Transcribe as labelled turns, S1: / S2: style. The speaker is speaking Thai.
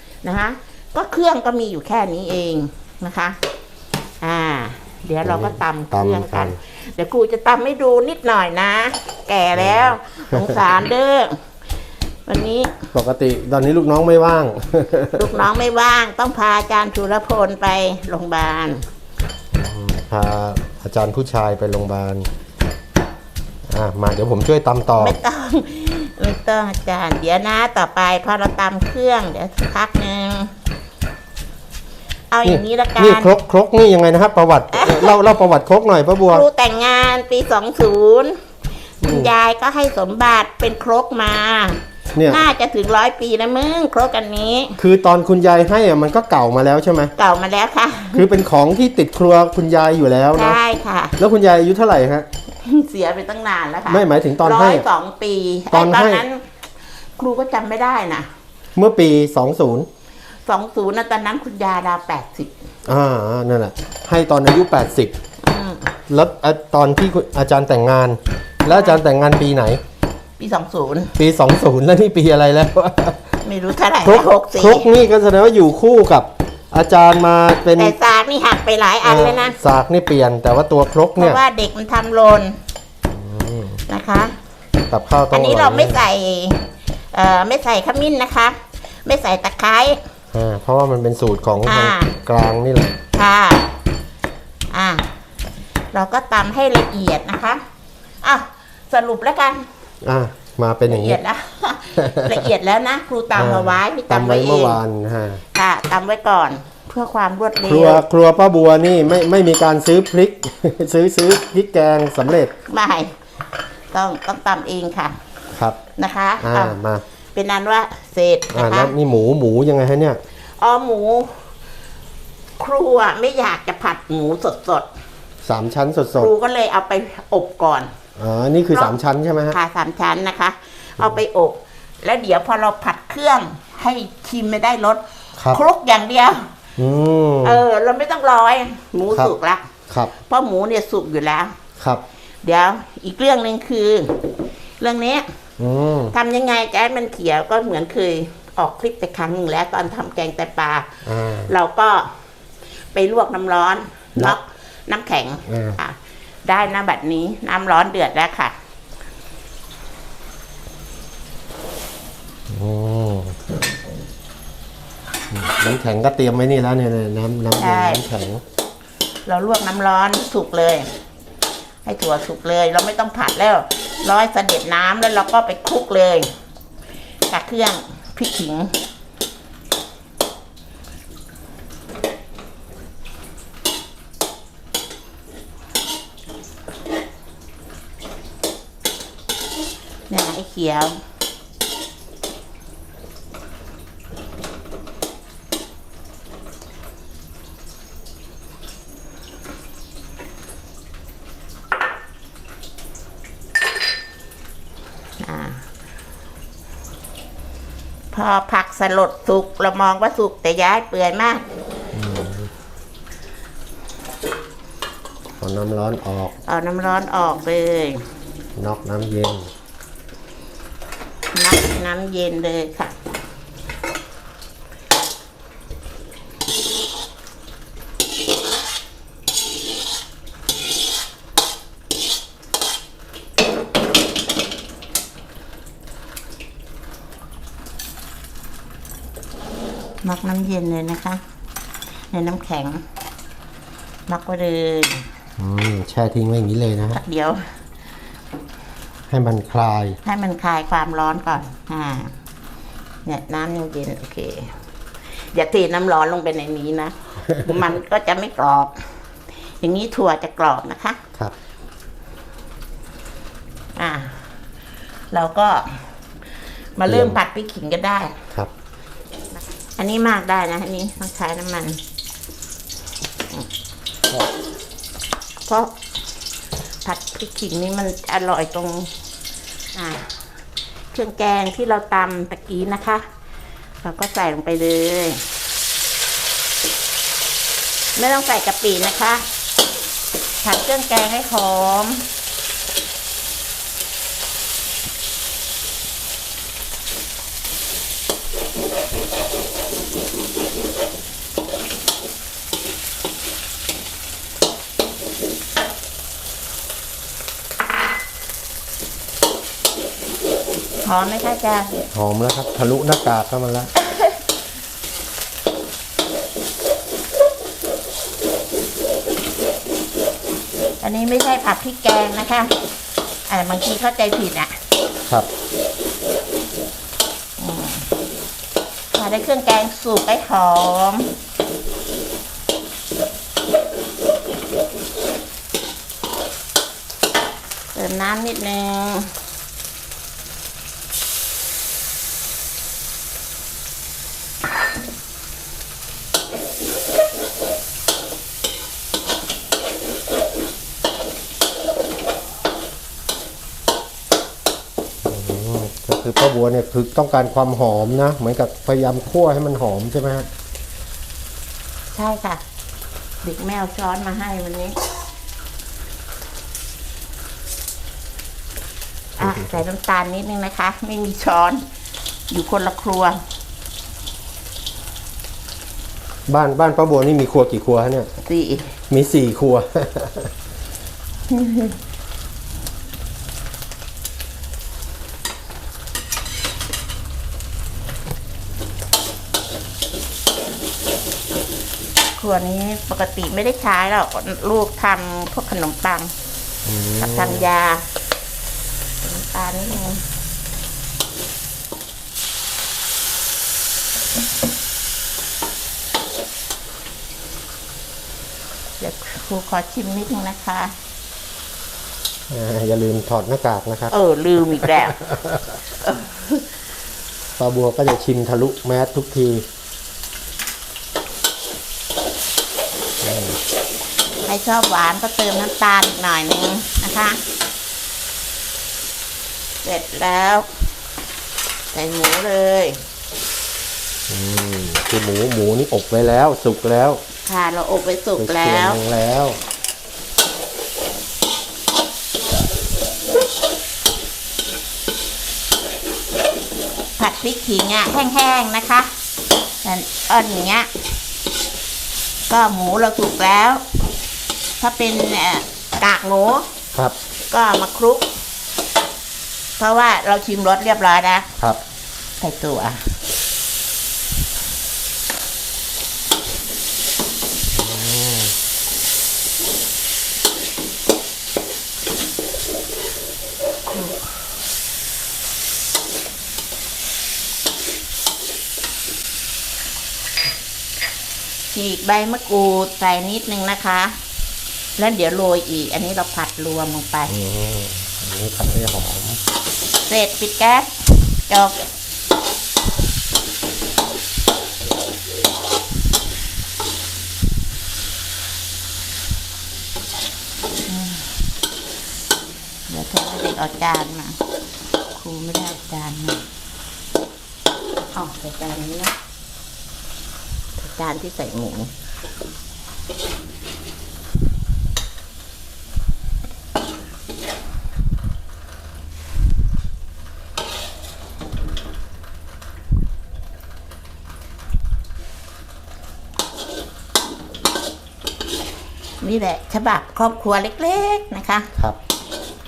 S1: นะคะ ก็เครื่องก็มีอยู่แค่นี้เองนะคะ อ่า เดี๋ยวเราก็ตำเครื่องกัน
S2: ตำกัน
S1: เดี๋ยวครูจะตำให้ดูนิดหน่อยนะ แก่แล้วสงสารเด้อวันนี้
S2: ปกติตอนนี้ลูกน้องไม่ว่าง
S1: ลูกน้องไม่ว่าง ต้องพาอาจารย์ชุรพลไปโรงพยาบาล
S2: พาอาจารย์ผู้ชายไปโรงพยาบาลอะมาเดี๋ยวผมช่วยตำต่อ
S1: ไม่ต้องไม่ต้องอาจารย์ เดี๋ยวนะต่อไปพอเราตำเครื่องเดี๋ยวสักพักหนึ่ง เอาอย่างนี้ละกั
S2: นี่
S1: น
S2: ครกครกนี่ยังไงนะครับประวัติเล่าเล่าประวัติครกหน่อยป้าบัว
S1: ครูแต่งงานปีสองศูนย์คุณยายก็ให้สมบัติเป็นครกมา
S2: เนี่ย
S1: น่าจะถึงร้อยปีแล้วมึงครกอันนี้
S2: คือตอนคุณยายให้อะมันก็เก่ามาแล้วใช่ไหม
S1: เก่ามาแล้วค่ะ
S2: คือเป็นของที่ติดครัวคุณยายอยู่แล้วเนาะ
S1: ใช่ค่ะ
S2: แล้วคุณยายอายุเท่าไหร่ฮะ
S1: เสียไปตั้งนานแล้วค่ะ
S2: ไม่หมายถึงตอน
S1: ร้
S2: ให้
S1: อยสองปี
S2: ตอน
S1: ไตอน
S2: ให้
S1: นั้น ครูก็จำไม่ได้นะ
S2: เมื่อปี20
S1: สองศูนย์ นะตอนนั้นคุณยายดาวแปดสิบ
S2: อ่านั่นแหละให้ตอนอายุ80แล้วอะตอนที่คุณอาจารย์แต่งงาน แล้วอาจารย์แต่งงานปีไหน
S1: ปีสองศูนย์
S2: ปี20แล้วนี่ปีอะไรแล้ว
S1: ไม่รู้เท่าไหร่
S2: ครก
S1: หกสี่
S2: ครกนี่ก็แสดงว่าอยู่คู่กับอาจารย์มาเป็น
S1: แต่สากนี่หักไปหลายอันเลยนะ
S2: สากนี่เปลี่ยนแต่ว่าตัวครก
S1: เพ
S2: เนี่ย
S1: ราะว่าเด็กมันทำหลนนะคะ
S2: กับข้าวต้
S1: อั
S2: อนง
S1: นี้
S2: ร่ย
S1: เราไม่ใส่เอ่อไม่ใส่ขมิ้นนะคะ ไม่ใส่ตะไคร้
S2: อ่าเพราะว่ามันเป็นสูตรของ
S1: อ่า
S2: ทางกลางนี่แหละ
S1: ค่ะ อะ เราก็ตำให้ละเอียดนะคะ อะ สรุปแล้วกัน
S2: อ่ามาเป็นอ
S1: ละ
S2: ย่าง
S1: เอี
S2: นี้
S1: ยดแล้ว ละเอียดแล้วนะ ครูตำมาไว้พี่
S2: ตำ
S1: ตำ
S2: ไว้
S1: ไว้เอ
S2: เมื่องวานฮะ
S1: ค่ะตำไว้ก่อน เพื่อความรวดเร็
S2: ครัว
S1: ว
S2: ครัวป้าบัวนี่ไม่ไม่มีการซื้อพริก ซื้อซื้อพริกแกงสำเร็จ
S1: ไม่ต้องต้องตำเองค่ะ
S2: ครับ
S1: นะคะ
S2: อ่า
S1: อะ
S2: มา
S1: เป็นนั้นว่าเสร็จ
S2: อ่า
S1: นะ
S2: แล้
S1: คะ
S2: วนี่หมูหมูยังไงฮะเนี่ย
S1: อ๋อหมู ครูอะไม่อยากจะผัดหมูสดสด
S2: สามชั้นส
S1: ๆค
S2: ด
S1: รูก็เลยเอาไปอบก่อน
S2: ๆอ๋อนี่คือสามชั้นใช่ไหมฮะ
S1: ค่ะสามชั้นนะคะ เอาไปอบ แล้วเดี๋ยวพอเราผัดเครื่องให้ชิมไม่ได้รส
S2: ครับ
S1: คลุกอย่างเดียว
S2: อืม
S1: เออ เราไม่ต้องร้อยหมู
S2: ครับ
S1: สุกละ
S2: ครับ
S1: เพราะหมูเนี่ยสุกอยู่แล้ว
S2: ครับ
S1: เดี๋ยวอีกเรื่องหนึ่งคือ เรื่องนี้
S2: อืม
S1: ทำยังไงจะให้มันเขียวก็เหมือนเคยออกคลิปไปครั้งหนึ่งแล้วตอนทำแกงไตปลา
S2: อ่า
S1: เราก็ไปลวกน้ำร้อน
S2: ครั
S1: น็อบกน้ำแข็ง
S2: อ่า
S1: อะ ได้นะบัดนี้น้ำร้อนเดือดแล้วค่ะ
S2: อืมน้ำแข็งก็เตรียมไว้นี่แล้วเนี่ยเนี่ยน้ำน้ำ
S1: ใช่
S2: เย็นน้ำแข็ง
S1: เราลวกน้ำร้อนสุกเลย ให้ถั่วสุกเลย เราไม่ต้องผัดแล้ว ร้อยเสด็จน้ำแล้วเราก็ไปคลุกเลยกับเครื่องพริกขิง เนี่ยไอ้เขียว อ่าพอผัก สลดสุกเรามองว่าสุกแต่ย้ายเปื่อยมาก
S2: เอาน้ำร้อนออก
S1: เอาน้ำร้อนออกเลย
S2: น็อกน้ำเย็น
S1: นับน้ำเย็นเลยค่ะ เย็นเลยนะคะ ในน้ำแข็งมักไว้เลย
S2: อืมแช่ทิ้งไว้อย่างนี้เลยนะฮะ
S1: เดี๋ยว
S2: ให้มันคลาย
S1: ให้มันคลายความร้อนก่อน อ่า เนี่ยน้ำยังเย็นโอเค อย่าเทน้ำร้อนลงไปในนี้นะ มันก็จะไม่กรอบ อย่างนี้ถั่วจะกรอบนะคะ
S2: ครับ
S1: อ่า เราก็มาเริ่มผัดพริกขิงกันได้
S2: ครับ
S1: อันนี้มากได้นะ อันนี้ต้องใช้น้ำมัน เพราะผัดพริกขิงนี่มันอร่อยตรงเครื่องแกงที่เราตำตะกี้นะคะ เราก็ใส่ลงไปเลย ไม่ต้องใส่กะปินะคะผัดเครื่องแกงให้หอม อมไหมคะอาจารย์
S2: หอมแล้วครับ ทะลุหน้ากากเข้ามาแล้ว
S1: อันนี้ไม่ใช่ผัดพริกแกงนะคะอ่าบางทีเข้าใจผิดอะ
S2: ครับ
S1: ผัดได้เครื่องแกงสุกให้หอม เติมน้ำนิดนึง
S2: ก็คือป้า บัวเนี่ยคือต้องการความหอมนะ เหมือนกับพยายามคั่วให้มันหอมใช่ไหมฮะ
S1: ใช่ค่ะ เด็กแมวช้อนมาให้วันนี้อะใส่น้ำตาลนิดนึงนะคะ ไม่มีช้อน อยู่คนละครัว
S2: บ้านบ้านป้าบัวนี่มีครัวกี่ครัวฮะเนี่ย
S1: สี่
S2: มีสี่ครัว
S1: ครัวนี้ปกติไม่ได้ใช้หรอกลูกทำพวกขนมปังกับทำยาน้ำตาลนิดนึงเดี๋ยวครูขอชิมนิดนึงนะคะ
S2: อ่าอย่าลืมถอดหน้ากากนะครับ
S1: เออลืมอีกแล้ว
S2: ป้าบัวก็จะชิมทะลุแมสทุกที
S1: ใคร ชอบหวานก็เติมน้ำตาลอีกหน่อยนึงนะคะ เสร็จแล้ว ใส่หมูเลย
S2: อืมคือหมูหมูนี่อบไว้แล้ว สุกแล้ว
S1: ค่ะเราอบไว้สุก
S2: ไป
S1: แล้ว
S2: เคี่ยงแล้ว
S1: ผัดพริกขิงอะแห้งๆนะคะแต่อ้อนอย่างเงี้ยก็หมูเราสุกแล้ว ถ้าเป็นเอ่อกากหมู
S2: ครับ
S1: ก็เอามาคลุก เพราะว่าเราชิมรสเรียบร้อยนะครับใส่ตัวฉีกใบมะกรูดใส่นิดนึงนะคะ แล้วเดี๋ยวโรยอีก อันนี้เราผัดรวมลงไป
S2: อืมอันนี้ผัดให้หอม
S1: เสร็จปิดแก๊สจบอืมเดี๋ยวเธอไม่ได้เอาจานมาครูไม่ได้เอาจานมาเอาใส่จานนี้นะใส่จานที่ใส่หมู นี่แหละ ฉบับครอบครัวเล็กๆนะคะ
S2: ครับ